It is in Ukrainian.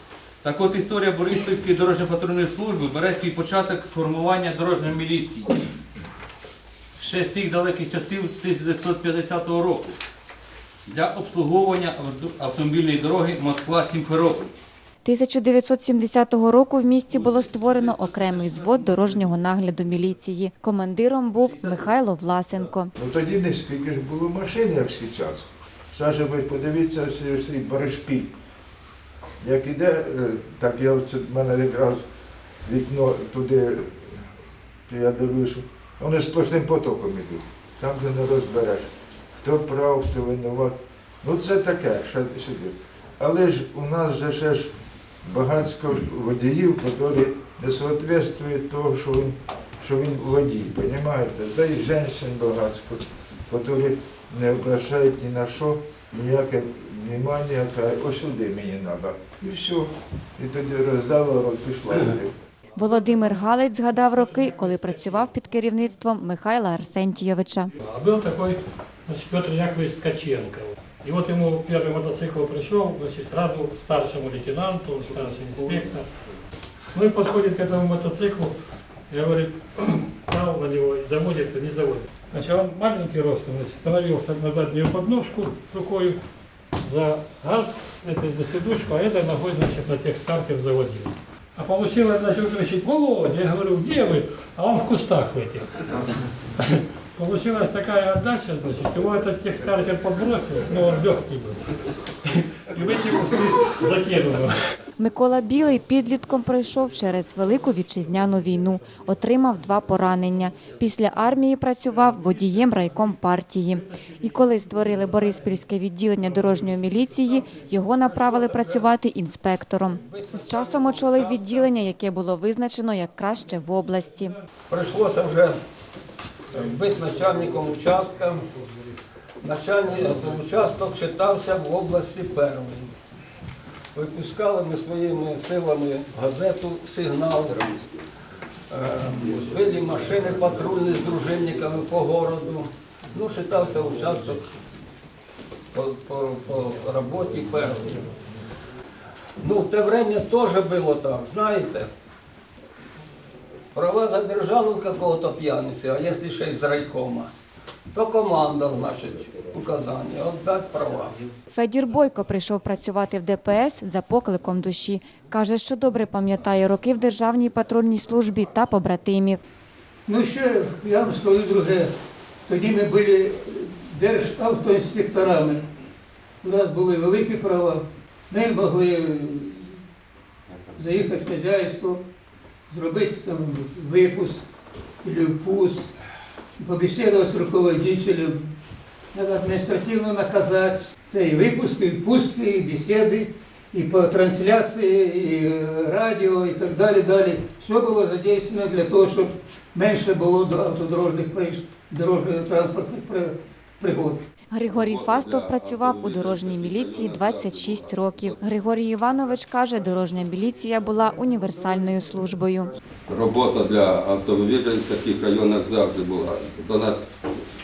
Так от історія Бориспільської дорожньо-патрульної служби бере свій початок з формування дорожньої міліції. Ще з цих далеких часів 1950 року для обслуговування автомобільної дороги Москва-Сімферополь. 1970 року в місті було створено окремий звод дорожнього нагляду міліції. Командиром був Михайло Власенко. Ну тоді не скільки ж було машин, як зараз. Саже, ви подивіться цей Баришпіль. Як іде, е, так я в мене якраз вікно туди, то я дивлюся, вони сплошним потоком йдуть. Там вже не розбереш. Хто прав, хто винуват. Ну це таке, ще сюди. Але ж у нас же ще ж багатько водіїв, які не соответствують того, що він, що він водій, розумієте? Да і жінчин багатько, які не обращають ні на що, ніяке внимання, ось сюди мені треба. І все. І тоді роздала, пішла. Володимир Галець згадав роки, коли працював під керівництвом Михайла Арсентійовича. А Був такий значить, Петр Якович Ткаченко. І от йому перший мотоцикл прийшов, значить, сразу старшому лейтенанту, старший інспектор. Ну і підходить к этому мотоциклу, я говорю, став на нього, заводит не заводит. Значит, он маленький ростом, значит, становился на заднюю подножку рукою, за газ, это за сидушку, а це ногой, значить, на техстартер заводил. А получилось, значит, кричит, Володя, я говорю, где вы? А он в кустах в этих. Получилась такая отдача, значит, его этот текстартер подбросил, но он легкий был. И в эти кусты закинуло. Микола Білий підлітком пройшов через Велику вітчизняну війну, отримав два поранення. Після армії працював водієм райком партії. І коли створили Бориспільське відділення дорожньої міліції, його направили працювати інспектором. З часом очолив відділення, яке було визначено як краще в області. Прийшлося вже бути начальником участка. Начальник участок вважався в області перший. Випускали ми своїми силами газету «Сигнал». Е, Били машини патрульні з дружинниками по городу. Ну, вважався участок по, по, по роботі перший. Ну, в те время теж було так, знаєте. Права задержали у какого-то пьяницы, а если ще из райкома, то команда, значит, указание, отдать права. Федір Бойко прийшов працювати в ДПС за покликом душі. Каже, що добре пам'ятає роки в державній патрульній службі та побратимів. Ну ще я вам скажу друге. Тоді ми були державтоінспекторами. У нас були великі права. Ми могли заїхати в хазяйство, зробити там випуск або впуск, побесідувати з руководителем, треба адміністративно наказати. Це і випуски, і впуски, і бесіди, і по трансляції, і радіо, і так далі. далі. Все було задействовано для того, щоб менше було до автодорожних проїзд- дорожньо транспортних при- пригод. Григорій Фастов працював у дорожній міліції 26 років. Григорій Іванович каже, дорожня міліція була універсальною службою. Робота для автомобілів в таких районах завжди була. До нас